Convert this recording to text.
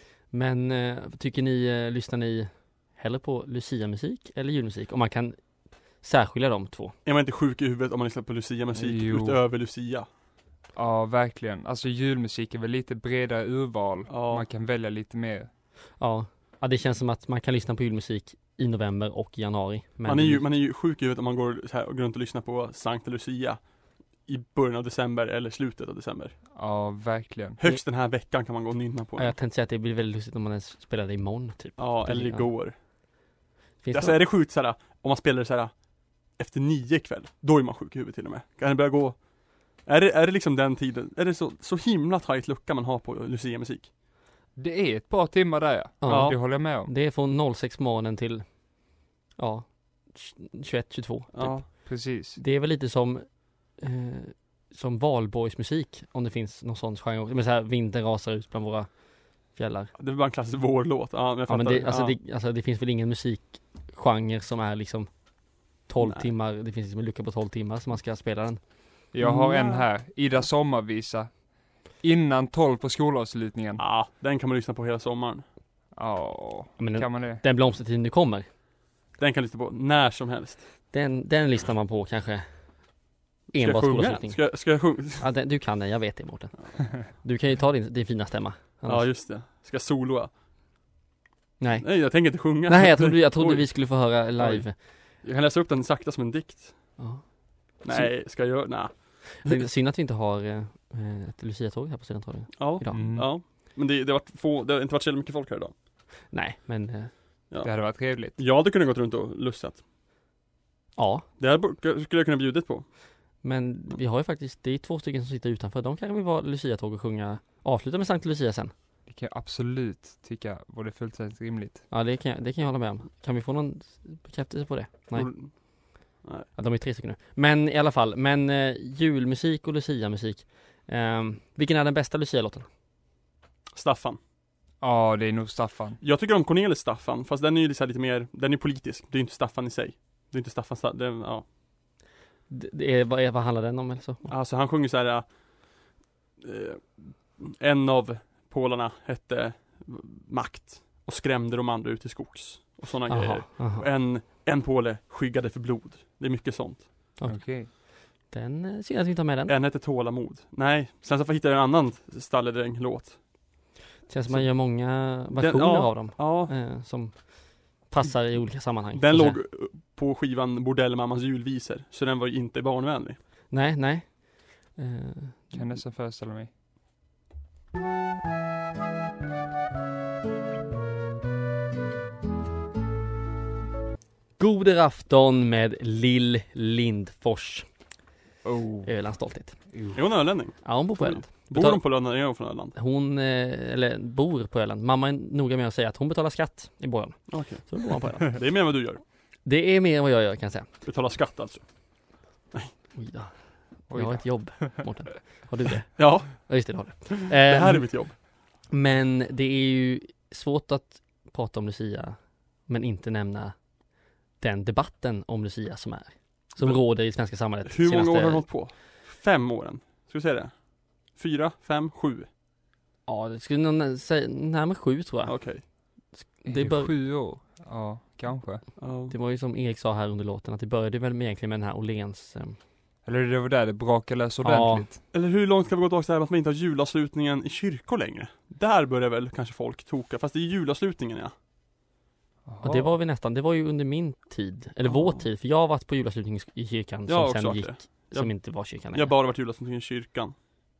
Men eh, tycker ni, eh, lyssnar ni hellre på Lucia-musik eller julmusik? Om man kan särskilja de två. Är man inte sjuk i huvudet om man lyssnar på Lucia-musik Jo. utöver Lucia? Ja, verkligen. Alltså julmusik är väl lite bredare urval. Ja. Man kan välja lite mer. Ja. ja, det känns som att man kan lyssna på julmusik i november och januari. Men Man är, ju, man är ju sjuk i huvudet om man går så här och går runt och lyssnar på Sankta Lucia i början av december eller slutet av december. Ja, verkligen. Högst den här veckan kan man gå och nynna på Ja, den. jag tänkte säga att det blir väldigt lustigt om man ens spelar det imorgon typ. Ja, eller Ja. igår. Finns Alltså det? är det sjukt såhär, om man spelar såhär efter nio ikväll, då är man sjuk i huvudet till och med. Kan det börja gå är det, är det liksom den tiden, är det så, så himla tight lucka man har på Lucia-musik? Det är ett par timmar där ja. Ja. Det håller jag med om. Det är från 06 på morgonen till ja, 21, 22 typ. Ja, Precis. Det är väl lite som eh, som valborgsmusik om det finns någon sån genre. Men så här, vintern rasar ut bland våra fjällar. det är bara en klassisk vårlåt, ja men jag Ja, fattar. men det, alltså, ja. det, alltså det finns väl ingen musikgenre som är liksom 12 Nej. timmar, det finns liksom en lucka på 12 timmar som man ska spela den. Jag har en Nja. här. Ida Sommarvisa. Innan 12 på skolavslutningen. Ja, den kan man lyssna på hela sommaren. Ja, Ja, Men den, kan man det? den blomstertiden nu kommer, Den kan man lyssna på när som helst. den, den listar man på kanske Ska jag enbart sjunga? skolavslutning. Ska, jag- ska jag sjunga? Ja, den, du kan den, jag vet det Mårten. Du kan ju ta din, din fina stämma. Ja annars- just det. Ska jag soloa? Nej. Nej jag tänker inte sjunga. Nej, jag trodde, jag trodde Oj. vi skulle få höra live. Jag kan läsa upp den sakta som en dikt. Ja. Nej, ska jag göra? Nej. Det är synd att vi inte har eh, eh, ett Lucia-tåg här på Studentradion Ja. idag. Mm. Ja. Men det, det, har varit få, det har inte varit så jävla mycket folk här idag. Nej, men eh, Det hade varit trevligt. Jag hade kunnat gått runt och lussat. ja. Det här borde- skulle jag kunna bjudit på. Men vi har ju faktiskt, det är två stycken som sitter utanför. De kan väl vara Lucia-tåg och sjunga, avsluta med Sankt Lucia sen. Det kan jag absolut tycka vore fullständigt rimligt. Ja, det kan, jag- det kan jag hålla med om. Kan vi få någon bekräftelse på det? Nej. Ja, de är tre stycken nu. Men i alla fall, men eh, julmusik och Lucia-musik. Ehm, vilken är den bästa Lucia-låten? Staffan. Ja, det är nog Staffan. Jag tycker om Cornelis Staffan, fast den är ju liksom lite mer, den är politisk. Det är inte Staffan i sig. Det är inte Staffan, Sta- det, ja. Det, det är, vad, är- vad handlar den om eller så? Alltså han sjunger så här. Eh, en av pålarna hette Makt och skrämde de andra ut i skogs. Och sådana grejer. Aha, aha. Och en, en påle skyggade för blod. Det är mycket sånt. Okej. Den, eh, synd att vi inte har med den. En hette Tålamod. Nej, sen så hittade jag en annan stalledräng-låt. Känns som man gör många versioner Den- ja. av dem. Ja, Eh, som passar i olika sammanhang. den så att låg på skivan Bordellmammans julvisor, så den var ju inte barnvänlig. säga. Nej, nej. Eh, Kan nästan föreställa mig. God er afton med Lill Lindfors. Oh. Ölands stolthet. Är hon ölänning? Ja, hon bor på Oj. Öland. Bor Betal- hon på Öland? Är hon från Öland? Hon, eh, eller bor på Öland. Mamma är noga med att säga att hon betalar skatt i Borgholm. Okej. Så då bor hon på Öland. Det är mer än vad du gör. Det är mer än vad jag gör kan jag säga. Betala skatt alltså. Oj då. Oj jag då. har ett jobb, Mårten. Har du det? Ja, Ja, just det, det har du. Eh, det här är mitt jobb. Men det är ju svårt att prata om Lucia men inte nämna den debatten om Lucia som är som Men- råder i det svenska samhället Hur många Ehm, senaste- år har hon hållit på? Fem åren? Ska vi säga det? Fyra, fem, sju? Ja, det skulle någon säga, närmare sju tror jag. Okej. Är Det det är bara- sju år? Ja, kanske. Ja. Det var ju som Erik sa här under låten, att det började väl med egentligen med den här Åhléns ehm, Eller det var där det brakade lös Ja. ordentligt. Eller hur långt kan vi gå tillbaka till det här med att man inte har julavslutningen i kyrkor längre? Där börjar väl kanske folk toka, fast det är julavslutningen ja. Och det var vi nästan, det var ju under min tid, eller Ja. vår tid, för jag har varit på julavslutning i kyrkan Jag har som också sen varit gick, det. som inte var kyrkan Jag har bara varit julavslutning i kyrkan.